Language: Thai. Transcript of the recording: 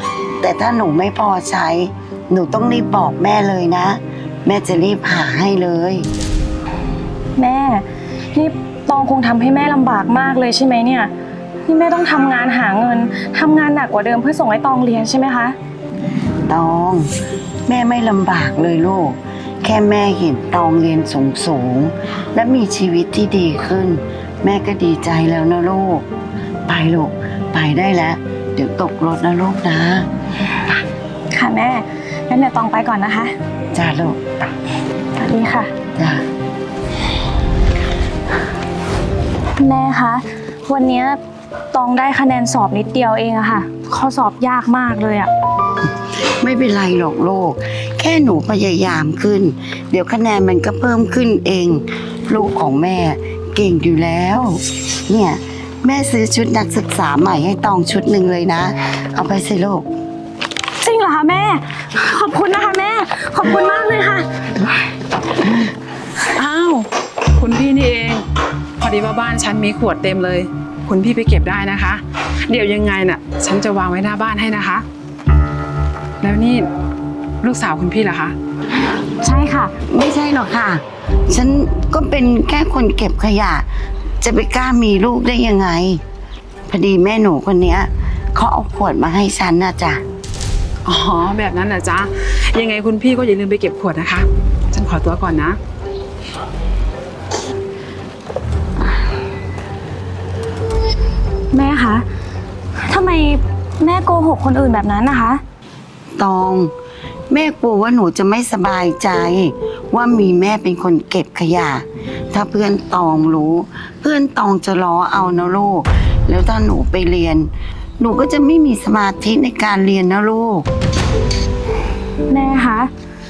แต่ถ้าหนูไม่พอใช้ หนูต้องรีบบอกแม่เลยนะ แม่จะรีบหาให้เลย แม่ นี่ตองคงทำให้แม่ลำบากมากเลยใช่ไหมเนี่ย นี่แม่ต้องทำงานหาเงินทำงานหนักกว่าเดิมเพื่อส่งให้ตองเรียนใช่ไหมคะ ตอง แม่ไม่ลำบากเลยลูก แค่แม่เห็นตองเรียนสูงสูงๆและมีชีวิตที่ดีขึ้น แม่ก็ดีใจแล้วนะลูก ไปลูก ไปได้แล้ว เดี๋ยวตกรถนะลูกนะ ค่ะแม่ งั้นเดี๋ยวตองไปก่อนนะคะ จ้าลูกสวัสดีค่ะ จ้าแม่คะ วันเนี้ยตองได้คะแนนสอบนิดเดียวเองอะค่ะ ข้อสอบยากมากเลยอะไม่เป็นไรหรอกลูกแค่หนูพยายามขึ้น เดี๋ยวคะแนนมันก็เพิ่มขึ้นเอง ลูกของแม่เก่งอยู่แล้ว เนี่ย แม่ซื้อชุดนักศึกษาใหม่ให้ตองชุดหนึ่งเลยนะ เอาไปสิลูก จริงเหรอคะแม่ ดีว่าบ้านฉันมีขวดเต็มเลย คุณพี่ไปเก็บได้นะคะ เดี๋ยวยังไงน่ะ ฉันจะวางไว้หน้าบ้านให้นะคะ แล้วนี่ลูกสาวคุณพี่เหรอคะ ใช่ค่ะ ไม่ใช่หรอกค่ะ ฉันก็เป็นแค่คนเก็บขยะ จะไปกล้ามีลูกได้ยังไง พอดีแม่หนูคนเนี้ยเขาเอาขวดมาให้ฉันนะจ๊ะอ๋อแบบนั้นเหรอจ๊ะยังไงคุณพี่ก็อย่าลืมไปเก็บขวดนะคะ ฉันขอตัวก่อนนะ แม่คะทำไมแม่โกหกคนอื่นแบบนั้นนะคะ ตอง แม่กลัวว่าหนูจะไม่สบายใจ ว่ามีแม่เป็นคนเก็บขยะ ถ้าเพื่อนตองรู้ เพื่อนตองจะล้อเอานะลูก แล้วถ้าหนูไปเรียน หนูก็จะไม่มีสมาธิในการเรียนนะลูก แม่คะ